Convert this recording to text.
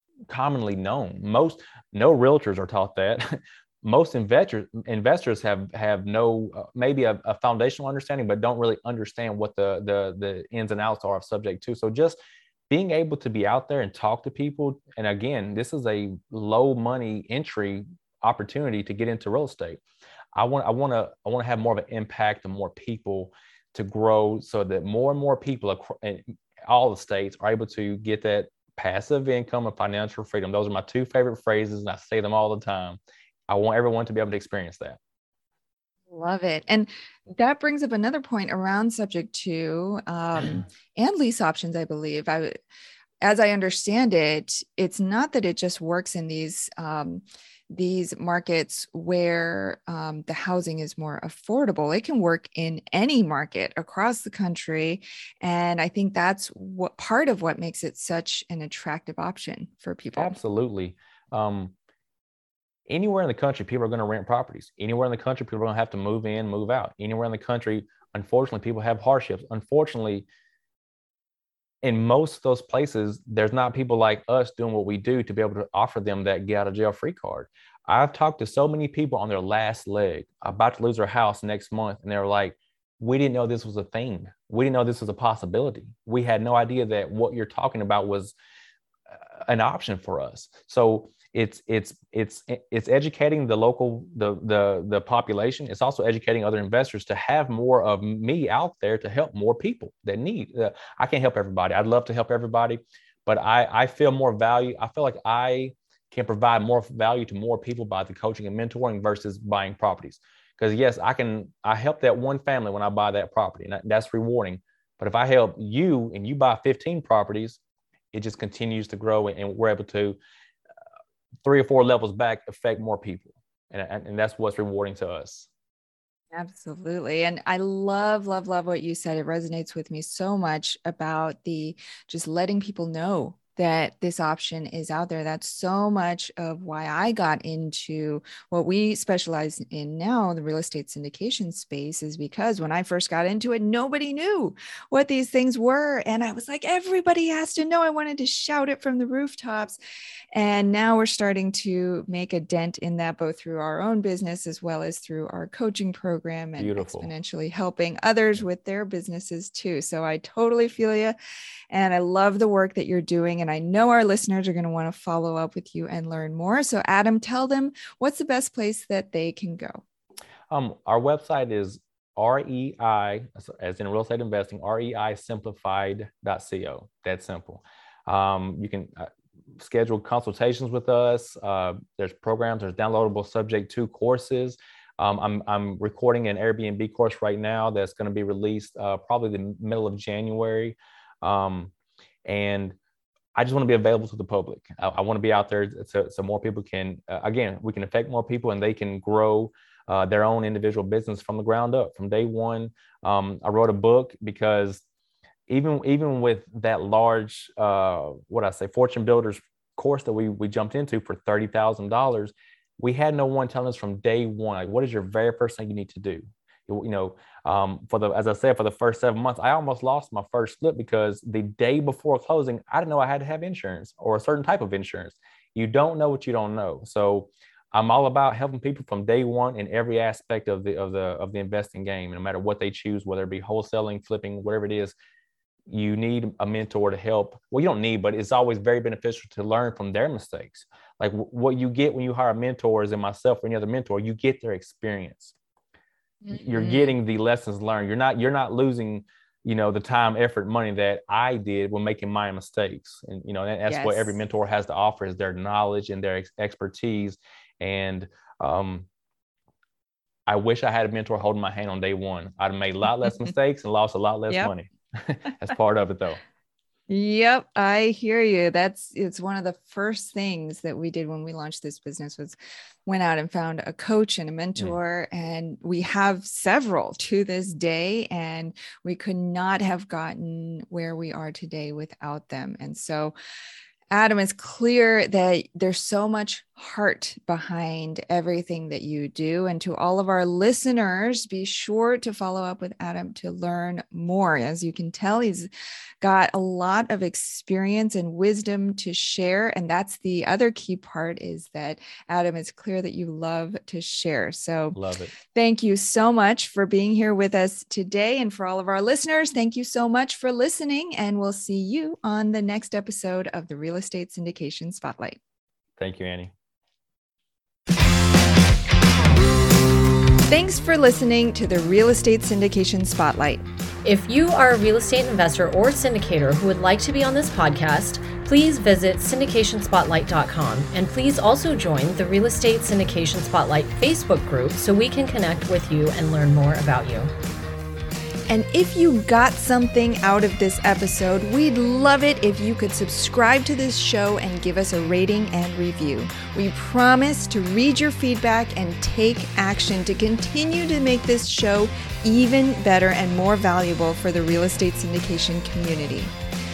commonly known. Most no realtors are taught that. Most investors investors have have no uh, maybe a, a, foundational understanding, but don't really understand what the the the ins and outs are of subject to. So just being able to be out there and talk to people, and again, this is a low money entry opportunity to get into real estate. I want I want to I want to have more of an impact on more people to grow so that more and more people in all the states are able to get that passive income and financial freedom. Those are my two favorite phrases, and I say them all the time. I want everyone to be able to experience that. Love it. And that brings up another point around subject to um, and lease options, I believe. I, as I understand it, it's not that it just works in these um, these markets where um, the housing is more affordable. It can work in any market across the country, and I think that's what part of what makes it such an attractive option for people. Absolutely. Um, anywhere in the country, people are going to rent properties. Anywhere in the country, people are going to have to move in, move out. Anywhere in the country, unfortunately, people have hardships. Unfortunately, in most of those places, there's not people like us doing what we do to be able to offer them that get out of jail free card. I've talked to so many people on their last leg, about to lose their house next month, and they're like, we didn't know this was a thing. We didn't know this was a possibility. We had no idea that what you're talking about was uh, an option for us. So it's it's it's it's educating the local the the the population. It's also educating other investors to have more of me out there to help more people that need uh, i can't help everybody. I'd love to help everybody but i i feel more value. I feel like i can provide more value to more people by the coaching and mentoring versus buying properties. Because yes i can i help that one family when i buy that property and that's rewarding. But if i help you and you buy 15 properties it just continues to grow and we're able to three or four levels back affect more people and, and that's what's rewarding to us Absolutely. And I love, love, love what you said. It resonates with me so much about the just letting people know that this option is out there. That's so much of why I got into what we specialize in now, the real estate syndication space, is because when I first got into it, nobody knew what these things were. And I was like, everybody has to know. I wanted to shout it from the rooftops. And now we're starting to make a dent in that, both through our own business as well as through our coaching program and Beautiful. exponentially helping others with their businesses too. So I totally feel you. And I love the work that you're doing and I know our listeners are going to want to follow up with you and learn more. So, Adam, tell them what's the best place that they can go. Um, our website is REI, as in real estate investing, reisimplified.co. That's simple. Um, you can uh, schedule consultations with us. Uh, there's programs, there's downloadable subject to courses. Um, I'm, I'm recording an Airbnb course right now that's going to be released uh, probably the middle of January. Um, and I just want to be available to the public. I, I want to be out there so, so more people can, uh, again, we can affect more people and they can grow uh, their own individual business from the ground up from day one. Um, I wrote a book because even even with that large, uh, what I say, Fortune Builders course that we we jumped into for thirty thousand dollars, we had no one telling us from day one, like, what is your very first thing you need to do? You know, um, for the as I said, for the first seven months, I almost lost my first flip because the day before closing, I didn't know I had to have insurance or a certain type of insurance. You don't know what you don't know. So I'm all about helping people from day one in every aspect of the of the of the investing game, no matter what they choose, whether it be wholesaling, flipping, whatever it is. You need a mentor to help. Well, you don't need, but it's always very beneficial to learn from their mistakes. Like w- what you get when you hire mentors and myself or any other mentor, you get their experience mm-hmm. you're getting the lessons learned you're not you're not losing you know the time effort money that i did when making my mistakes and you know that's yes. what every mentor has to offer is their knowledge and their ex- expertise and um i wish i had a mentor holding my hand on day one i'd have made a lot less mistakes and lost a lot less yep. money that's part of it though Yep, I hear you. That's it's one of the first things that we did when we launched this business was went out and found a coach and a mentor mm. and we have several to this day and we could not have gotten where we are today without them. And so Adam, it's clear that there's so much heart behind everything that you do. And to all of our listeners, be sure to follow up with Adam to learn more. As you can tell, he's got a lot of experience and wisdom to share. And that's the other key part is that Adam, it's clear that you love to share. So love it. Thank you so much for being here with us today. And for all of our listeners, thank you so much for listening. And we'll see you on the next episode of the Real Estate Syndication Spotlight. Thank you, Annie. Thanks for listening to the Real Estate Syndication Spotlight. If you are a real estate investor or syndicator who would like to be on this podcast, please visit syndicationspotlight.com and please also join the Real Estate Syndication Spotlight Facebook group so we can connect with you and learn more about you. And if you got something out of this episode, we'd love it if you could subscribe to this show and give us a rating and review. We promise to read your feedback and take action to continue to make this show even better and more valuable for the real estate syndication community.